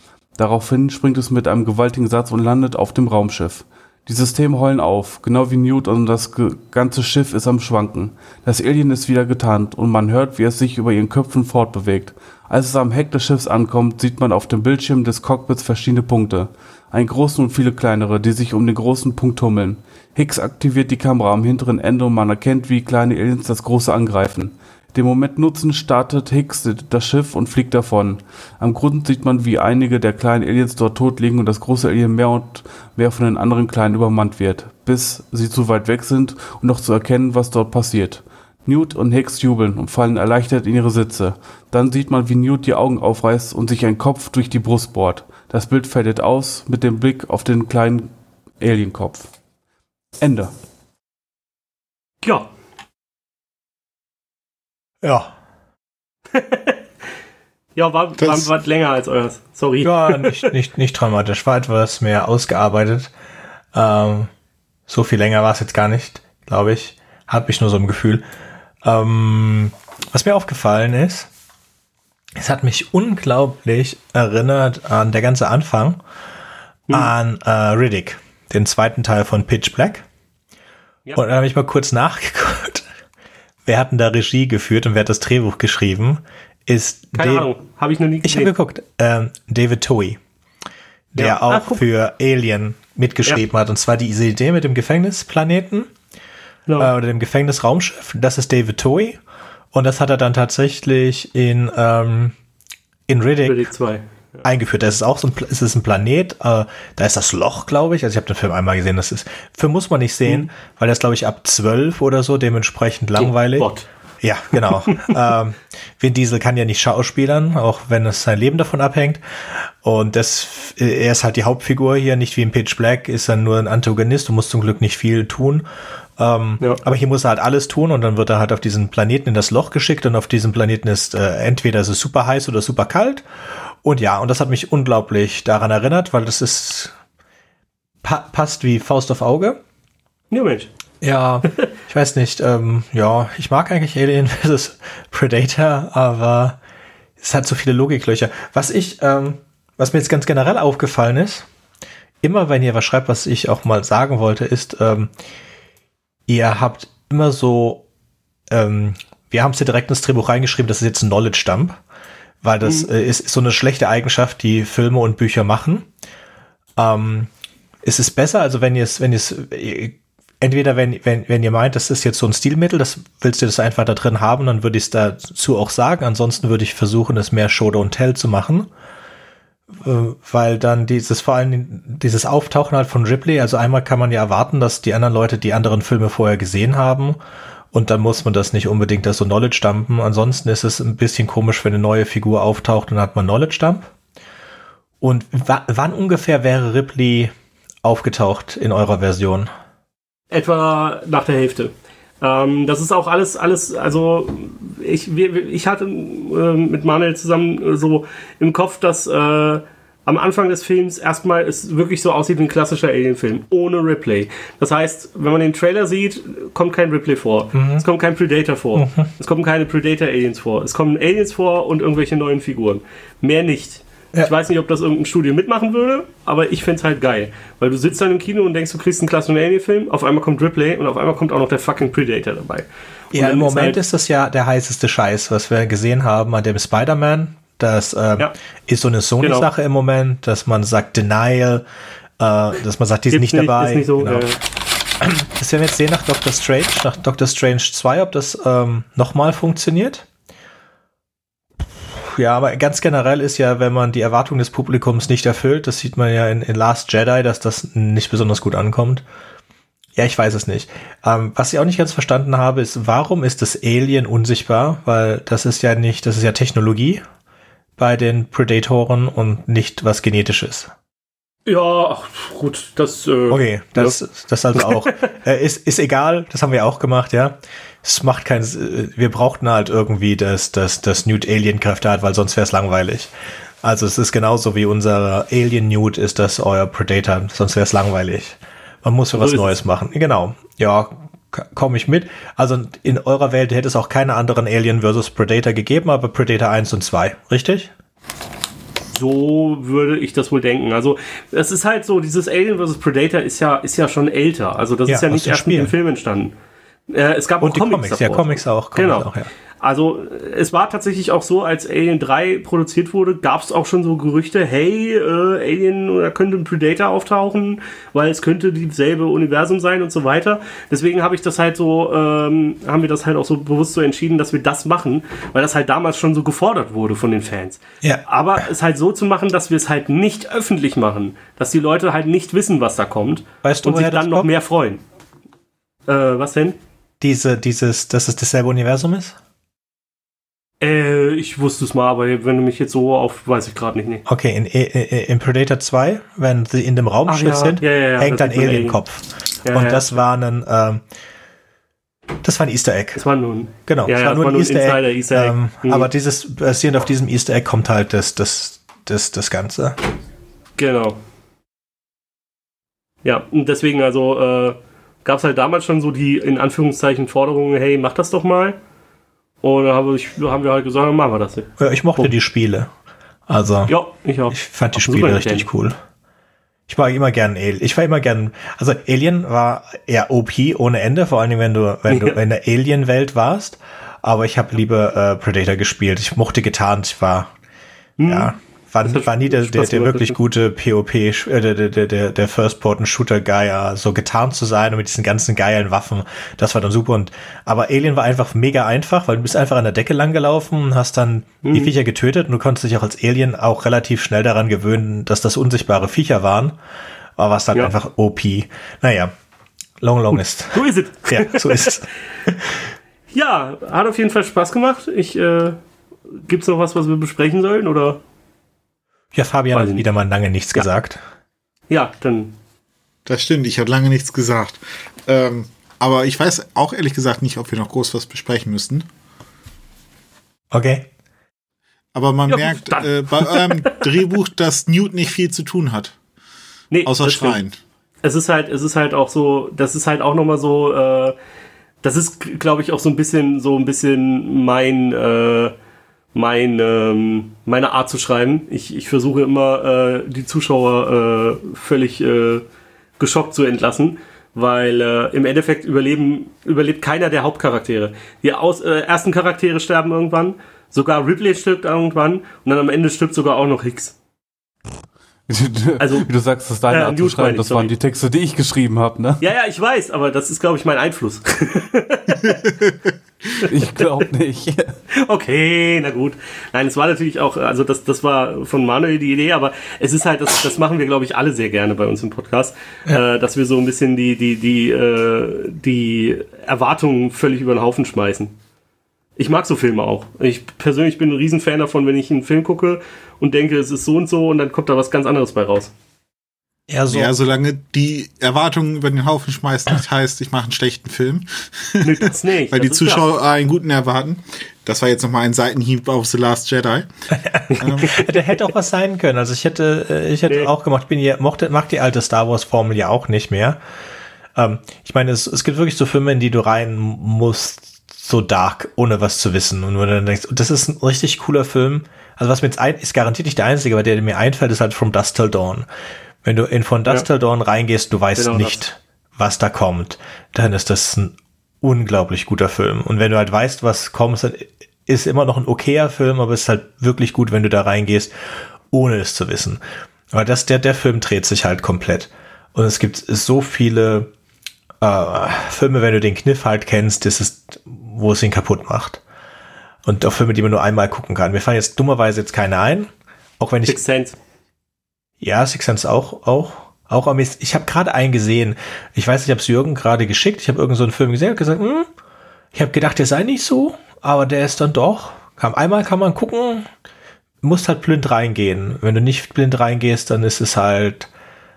Daraufhin springt es mit einem gewaltigen Satz und landet auf dem Raumschiff. Die Systeme heulen auf, genau wie Newt und das ganze Schiff ist am Schwanken. Das Alien ist wieder getarnt und man hört, wie es sich über ihren Köpfen fortbewegt. Als es am Heck des Schiffs ankommt, sieht man auf dem Bildschirm des Cockpits verschiedene Punkte. Einen großen und viele kleinere, die sich um den großen Punkt tummeln. Hicks aktiviert die Kamera am hinteren Ende und man erkennt, wie kleine Aliens das große angreifen. Den Moment nutzen startet Hicks das Schiff und fliegt davon. Am Grund sieht man, wie einige der kleinen Aliens dort tot liegen und das große Alien mehr und mehr von den anderen kleinen übermannt wird, bis sie zu weit weg sind, um noch zu erkennen, was dort passiert. Newt und Hicks jubeln und fallen erleichtert in ihre Sitze. Dann sieht man, wie Newt die Augen aufreißt und sich ein Kopf durch die Brust bohrt. Das Bild fällt aus mit dem Blick auf den kleinen Alienkopf. Ende. Ja, ja. ja, war, war, war länger als eures. Sorry. Ja, nicht, nicht, nicht dramatisch. War etwas mehr ausgearbeitet. Ähm, so viel länger war es jetzt gar nicht, glaube ich. Habe ich nur so ein Gefühl. Ähm, was mir aufgefallen ist, es hat mich unglaublich erinnert an der ganze Anfang hm. an äh, Riddick, den zweiten Teil von Pitch Black. Ja. Und dann habe ich mal kurz nachgeguckt wer hat denn da Regie geführt und wer hat das Drehbuch geschrieben? Ist Keine Dave, Ahnung, habe ich noch nie gesehen. Ich habe geguckt. Ähm, David Towie, der ja. auch ah, für Alien mitgeschrieben ja. hat. Und zwar diese Idee mit dem Gefängnisplaneten no. äh, oder dem Gefängnisraumschiff. Das ist David Towie. Und das hat er dann tatsächlich in, ähm, in Riddick, Riddick 2 eingeführt. Das ist auch so ein, es ist ein Planet, äh, da ist das Loch, glaube ich. Also ich habe den Film einmal gesehen. Das ist, Film muss man nicht sehen, mhm. weil das glaube ich ab zwölf oder so dementsprechend langweilig. Gott. Ja, genau. ähm, Vin Diesel kann ja nicht schauspielern, auch wenn es sein Leben davon abhängt. Und das, er ist halt die Hauptfigur hier, nicht wie in Pitch Black, ist er nur ein Antagonist und muss zum Glück nicht viel tun. Ähm, ja. Aber hier muss er halt alles tun und dann wird er halt auf diesen Planeten in das Loch geschickt und auf diesem Planeten ist äh, entweder ist es super heiß oder super kalt und ja, und das hat mich unglaublich daran erinnert, weil das ist pa passt wie Faust auf Auge. Ja, Mensch. Ja, ich weiß nicht. Ähm, ja, ich mag eigentlich Alien vs. Predator, aber es hat so viele Logiklöcher. Was ich, ähm, was mir jetzt ganz generell aufgefallen ist, immer wenn ihr was schreibt, was ich auch mal sagen wollte, ist, ähm, ihr habt immer so, ähm, wir haben es ja direkt ins Drehbuch reingeschrieben, das ist jetzt ein Knowledge Dump weil das mhm. äh, ist, so eine schlechte Eigenschaft, die Filme und Bücher machen. Ähm, es ist besser, also wenn ihr es, wenn ihr es, äh, entweder wenn, wenn, wenn ihr meint, das ist jetzt so ein Stilmittel, das willst du das einfach da drin haben, dann würde ich es dazu auch sagen. Ansonsten würde ich versuchen, es mehr Show don't tell zu machen. Äh, weil dann dieses, vor allem dieses Auftauchen halt von Ripley, also einmal kann man ja erwarten, dass die anderen Leute die anderen Filme vorher gesehen haben und dann muss man das nicht unbedingt als so Knowledge dumpen. Ansonsten ist es ein bisschen komisch, wenn eine neue Figur auftaucht und hat man Knowledge Dump. Und wann ungefähr wäre Ripley aufgetaucht in eurer Version? Etwa nach der Hälfte. Ähm, das ist auch alles, alles, also ich, ich hatte äh, mit Manuel zusammen so im Kopf, dass äh, am Anfang des Films erstmal es wirklich so aussieht wie ein klassischer Alien-Film, ohne Ripley. Das heißt, wenn man den Trailer sieht, kommt kein Ripley vor. Mhm. Es kommt kein Predator vor. Mhm. Es kommen keine Predator-Aliens vor. Es kommen Aliens vor und irgendwelche neuen Figuren. Mehr nicht. Ja. Ich weiß nicht, ob das irgendein Studio mitmachen würde, aber ich find's halt geil. Weil du sitzt dann im Kino und denkst, du kriegst einen klassischen Alien-Film, auf einmal kommt Ripley und auf einmal kommt auch noch der fucking Predator dabei. Und ja, im Moment ist, halt ist das ja der heißeste Scheiß, was wir gesehen haben an dem Spider-Man das äh, ja. ist so eine Sony-Sache genau. im Moment, dass man sagt Denial, äh, dass man sagt, die ist nicht, nicht dabei. Ist nicht so, genau. äh, das werden wir jetzt sehen nach Doctor Strange, nach Doctor Strange 2, ob das ähm, nochmal funktioniert. Ja, aber ganz generell ist ja, wenn man die Erwartungen des Publikums nicht erfüllt, das sieht man ja in, in Last Jedi, dass das nicht besonders gut ankommt. Ja, ich weiß es nicht. Ähm, was ich auch nicht ganz verstanden habe, ist, warum ist das Alien unsichtbar? Weil das ist ja nicht, das ist ja Technologie bei den Predatoren und nicht was Genetisches. Ja, gut, das. Äh, okay, das, ja. das also auch. äh, ist, ist egal, das haben wir auch gemacht, ja. Es macht keinen. Äh, wir brauchten halt irgendwie, dass, dass, dass Newt Alien-Kräfte hat, weil sonst wäre es langweilig. Also es ist genauso wie unser Alien Newt ist das euer Predator, sonst wäre es langweilig. Man muss für so was Neues machen. Genau. Ja, komme ich mit. Also in eurer Welt hätte es auch keine anderen Alien vs. Predator gegeben, aber Predator 1 und 2, richtig? So würde ich das wohl denken. Also, es ist halt so, dieses Alien vs. Predator ist ja, ist ja schon älter. Also, das ja, ist ja nicht erst mit dem Film entstanden. Äh, es gab Und auch die Comics, Comics ja, Comics auch. Comics genau. Auch, ja. Also es war tatsächlich auch so, als Alien 3 produziert wurde, gab es auch schon so Gerüchte, hey, äh, Alien oder könnte ein Predator auftauchen, weil es könnte dieselbe Universum sein und so weiter. Deswegen habe ich das halt so, ähm, haben wir das halt auch so bewusst so entschieden, dass wir das machen, weil das halt damals schon so gefordert wurde von den Fans. Ja. Aber es halt so zu machen, dass wir es halt nicht öffentlich machen, dass die Leute halt nicht wissen, was da kommt weißt du, und sich dann noch kommt? mehr freuen. Äh, was denn? Diese, dieses, dass es dasselbe Universum ist? Äh, ich wusste es mal, aber wenn du mich jetzt so auf, weiß ich gerade nicht. Nee. Okay, in, in, in, Predator 2, wenn sie in dem Raumschiff ja, sind, ja, ja, hängt ein Alien-Kopf. Alien. Und das war ein, ähm, das war ein Easter Egg. Das war nun. Genau, ja, das war nur ein Easter Egg. Easter Egg. Ähm, mhm. Aber dieses, basierend auf diesem Easter Egg kommt halt das, das, das, das Ganze. Genau. Ja, und deswegen also äh, gab es halt damals schon so die in Anführungszeichen Forderungen, hey, mach das doch mal. Und da haben wir, halt gesagt, machen wir das. Ja, ich mochte oh. die Spiele. Also, ja, ich, auch. ich fand die Spiele richtig cool. Ich war immer gern Alien. Ich war immer gern, also Alien war eher OP ohne Ende, vor allem wenn du, wenn du in der Alien-Welt warst. Aber ich habe lieber äh, Predator gespielt. Ich mochte getarnt. Ich war, hm. ja, war, war nie der, der, der wirklich gute POP, äh, der, der, der, der First-Person-Shooter-Guy, ja, so getarnt zu sein und mit diesen ganzen geilen Waffen. Das war dann super. Und, aber Alien war einfach mega einfach, weil du bist einfach an der Decke langgelaufen und hast dann mhm. die Viecher getötet und du konntest dich auch als Alien auch relativ schnell daran gewöhnen, dass das unsichtbare Viecher waren. Aber was dann ja. einfach OP. Naja, long, long ist. So ist es. Ja, so ist es. ja, hat auf jeden Fall Spaß gemacht. Ich, äh, gibt's noch was, was wir besprechen sollen, oder? Ja, Fabian hat wieder mal lange nichts ja. gesagt. Ja, dann. Das stimmt, ich habe lange nichts gesagt. Ähm, aber ich weiß auch ehrlich gesagt nicht, ob wir noch groß was besprechen müssten. Okay. Aber man ja, merkt äh, bei eurem Drehbuch, dass Newt nicht viel zu tun hat. Nee, außer Schreien. Es ist halt, es ist halt auch so, das ist halt auch nochmal so, äh, das ist, glaube ich, auch so ein bisschen, so ein bisschen mein, äh, mein, ähm, meine Art zu schreiben. Ich, ich versuche immer, äh, die Zuschauer äh, völlig äh, geschockt zu entlassen, weil äh, im Endeffekt überleben, überlebt keiner der Hauptcharaktere. Die aus, äh, ersten Charaktere sterben irgendwann, sogar Ripley stirbt irgendwann und dann am Ende stirbt sogar auch noch Hicks. Also, Wie du sagst, das ist deine äh, Art zu schreiben, das sorry. waren die Texte, die ich geschrieben habe, ne? Ja, ja, ich weiß, aber das ist, glaube ich, mein Einfluss. ich glaube nicht. Okay, na gut. Nein, es war natürlich auch, also das, das war von Manuel die Idee, aber es ist halt, das, das machen wir, glaube ich, alle sehr gerne bei uns im Podcast, ja. äh, dass wir so ein bisschen die, die, die, äh, die Erwartungen völlig über den Haufen schmeißen. Ich mag so Filme auch. Ich persönlich bin ein Riesenfan davon, wenn ich einen Film gucke und denke, es ist so und so und dann kommt da was ganz anderes bei raus. Ja, so. ja, solange die Erwartungen über den Haufen schmeißt, nicht heißt, ich mache einen schlechten Film. Nee, das nicht. Weil das die Zuschauer klar. einen guten erwarten. Das war jetzt nochmal ein Seitenhieb auf The Last Jedi. Der hätte auch was sein können. Also ich hätte, äh, ich hätte nee. auch gemacht, ich bin ja, mochte, mag die alte Star Wars Formel ja auch nicht mehr. Ähm, ich meine, es, es gibt wirklich so Filme, in die du rein musst, so dark, ohne was zu wissen. Und wenn du dann denkst, das ist ein richtig cooler Film. Also was mir jetzt ein, ist garantiert nicht der einzige, aber der, der mir einfällt, ist halt From Dust Till Dawn. Wenn du in From Dust ja. Till Dawn reingehst, du weißt genau nicht, das. was da kommt, dann ist das ein unglaublich guter Film. Und wenn du halt weißt, was kommt, dann ist immer noch ein okayer Film, aber es ist halt wirklich gut, wenn du da reingehst, ohne es zu wissen. Aber das, der, der Film dreht sich halt komplett. Und es gibt so viele äh, Filme, wenn du den Kniff halt kennst, das ist wo es ihn kaputt macht. Und auch Filme, die man nur einmal gucken kann. Mir fallen jetzt dummerweise jetzt keine ein. Auch wenn ich. Six Sense. Ja, Six Sense auch, auch. Auch am Ich habe gerade einen gesehen. Ich weiß, ich habe es Jürgen gerade geschickt. Ich habe irgend so einen Film gesehen und gesagt, hm, ich habe gedacht, der sei nicht so, aber der ist dann doch. Kam einmal kann man gucken, musst halt blind reingehen. Wenn du nicht blind reingehst, dann ist es halt